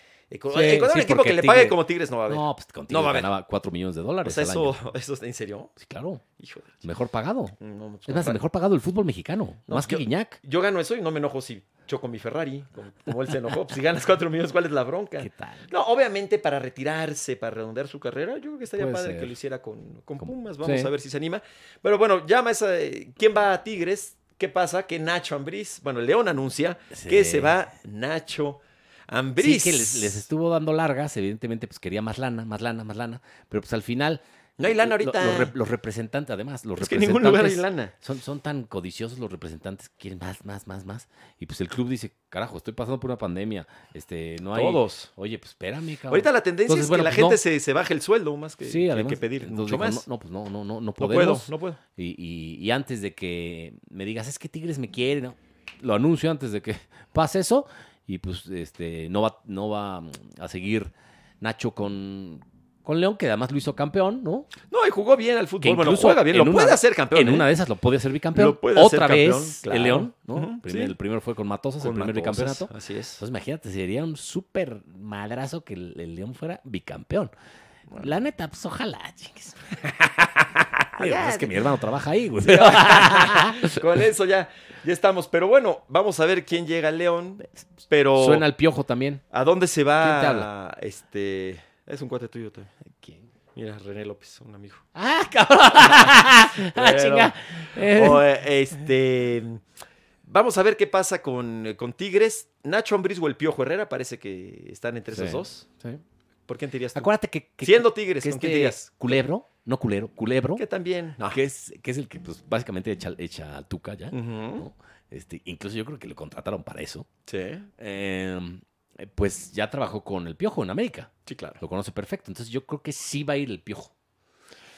Eco- Sí, encontrar un sí, equipo porque que le pague Tigres- como Tigres no va a haber. No, pues contigo No va a haber. ganaba 4 millones de o dólares sea, al eso, año. eso está en serio. Sí, claro. Hijo de- Mejor pagado. no, pues, Es más, para- mejor pagado el fútbol mexicano. No, más que yo- Guiñac. Yo gano eso y no me enojo si choco mi Ferrari, como, como él se enojó. Pues, si ganas 4 millones, ¿cuál es la bronca? ¿Qué tal? No, obviamente para retirarse, para redondear su carrera, yo creo que estaría Puede padre ser. que lo hiciera con, con Con- Pumas. Vamos sí. a ver si se anima. Pero bueno, llama esa. eh, ¿Quién va a Tigres? ¿Qué pasa? Que Nacho Ambriz, bueno, León anuncia Sí. que se va Nacho Sí, Ambriz. que les, les estuvo dando largas, evidentemente, pues quería más lana, más lana, más lana. Pero pues al final, No hay lana Lo- lo- ahorita. Los, rep- los representantes, además, los es que en ningún representantes. lugar hay lana. Son, son tan codiciosos los representantes que quieren más, más, más, más. Y pues el club dice, carajo, estoy pasando por una pandemia. Este, no hay... Todos. Oye, pues espérame, cabrón. Ahorita la tendencia Entonces, es bueno, que la pues, gente no. se, se baje el sueldo más que, Sí, que- además. que pedir Entonces mucho dijo, más. No, no, pues no, no, no, no No podemos. puedo, no puedo. Y, y- y antes de que me digas, es que Tigres me quiere, ¿no? Lo anuncio antes de que pase eso. Y pues este no va, no va a seguir Nacho con, con León, que además lo hizo campeón, ¿no? No, y jugó bien al fútbol. Que bueno, incluso juega bien. Lo en puede una- hacer campeón. en ¿eh? una de esas lo podía ser bicampeón. Lo puede Otra hacer vez campeón, claro. el León, ¿no? Ujú, Primer- sí. El primero fue con Matosas, Con el primer Matosas, bicampeonato. Así es. Entonces imagínate, sería un súper madrazo que el, el León fuera bicampeón. La neta, pues ojalá, chingues. Digo, pues, es que mi hermano trabaja ahí, güey. Con eso ya, ya estamos. Pero bueno, vamos a ver quién llega al León. Pero Suena el piojo también. ¿a dónde se va? ¿Quién te habla? Este. Es un cuate tuyo también. Mira, René López, un amigo. ¡Ah, cabrón! ¡Ah, Pero- chinga! Eh, O, eh, este. Vamos a ver qué pasa con, con Tigres. Nacho Ambriz o el Piojo Herrera parece que están entre esos Sí. dos. sí. ¿Por quién te dirías tú? Acuérdate que, que- Siendo que Tigres, ¿con este quién te dirías? culebro, no culero, culebro, Que también. No. que, es, que es el que pues, básicamente echa, echa al tuca ya. Ujú. ¿no? Este, incluso yo creo que lo contrataron para eso. Sí. Eh, pues ya trabajó con el Piojo en América. Sí, claro. Lo conoce perfecto. Entonces yo creo que sí va a ir el Piojo.